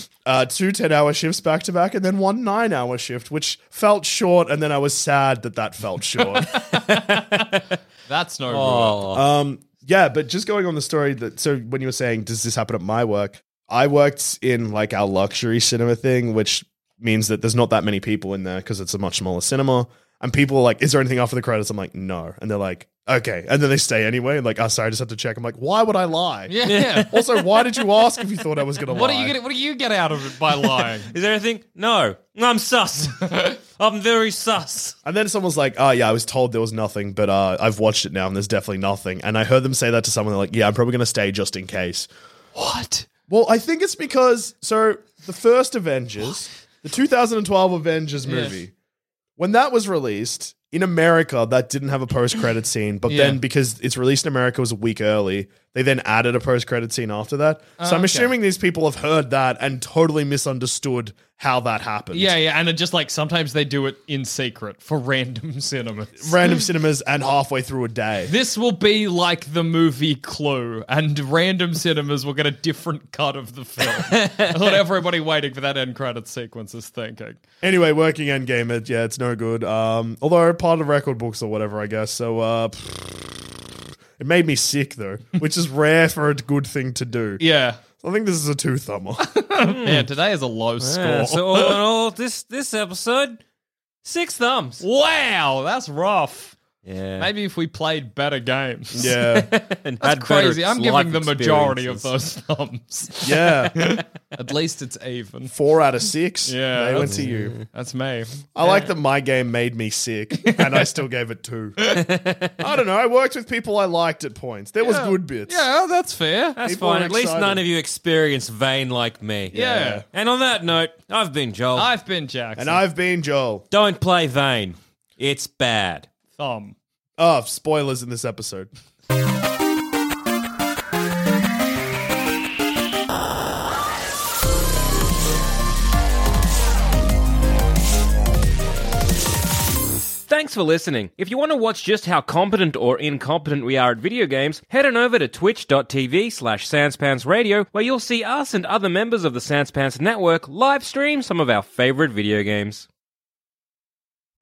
uh, two 10 hour shifts back to back and then one nine hour shift, which felt short. And then I was sad that that felt short. That's no. Oh, Um, yeah, but just going on the story that so when you were saying, does this happen at my work? I worked in like our luxury cinema thing, which means that there's not that many people in there because it's a much smaller cinema. and people are like, "Is there anything after the credits?" I'm like, "No," and they're like, "Okay," and then they stay anyway. And like, "Oh, sorry, I just have to check." I'm like, "Why would I lie?" Yeah. Yeah. also, why did you ask if you thought I was going to lie? What are you gonna, What do you get out of it by lying? Is there anything? No, I'm sus. I'm very sus. And then someone's like, "Oh yeah, I was told there was nothing, but uh, I've watched it now, and there's definitely nothing." And I heard them say that to someone. They're like, "Yeah, I'm probably going to stay just in case." what? Well, I think it's because so the first Avengers, the 2012 Avengers Yes. movie, when that was released in America, that didn't have a post-credit scene. But Yeah. then because it's released in America it was a week early, they then added a post-credit scene after that. So I'm Oh, okay. assuming these people have heard that and totally misunderstood how that happened. Yeah, yeah, and it just like sometimes they do it in secret for random cinemas. Random cinemas and halfway through a day. This will be like the movie Clue, and random cinemas will get a different cut of the film. That's what everybody waiting for that end credit sequence is thinking. Anyway, working endgame, it, yeah, it's no good. Um, although part of record books or whatever, I guess. So uh, it made me sick though, which is rare for a good thing to do. Yeah. I think this is a two thumber. Man, today is a low score. Hmm. Yeah, so all in all, this this episode, six thumbs. wow, that's rough. Yeah, Maybe if we played better games. yeah, and That's had better crazy. I'm life giving the majority of experiences. those thumbs. yeah. At least it's even. Four out of six. Yeah, they went that's- to you. That's me. I like that my game made me sick, and I still gave it two. I don't know. I worked with people I liked at points. There was good bits. Yeah, that's fair. That's People fine. are At least excited. none of you experience vain like me. Yeah. And on that note, I've been Joel. I've been Jackson. And I've been Joel. Don't play vain. It's bad. thumb. Oh, spoilers in this episode. Thanks for listening. If you want to watch just how competent or incompetent we are at video games, head on over to twitch.tv slash sanspantsradio where you'll see us and other members of the Sanspants Network live stream some of our favorite video games.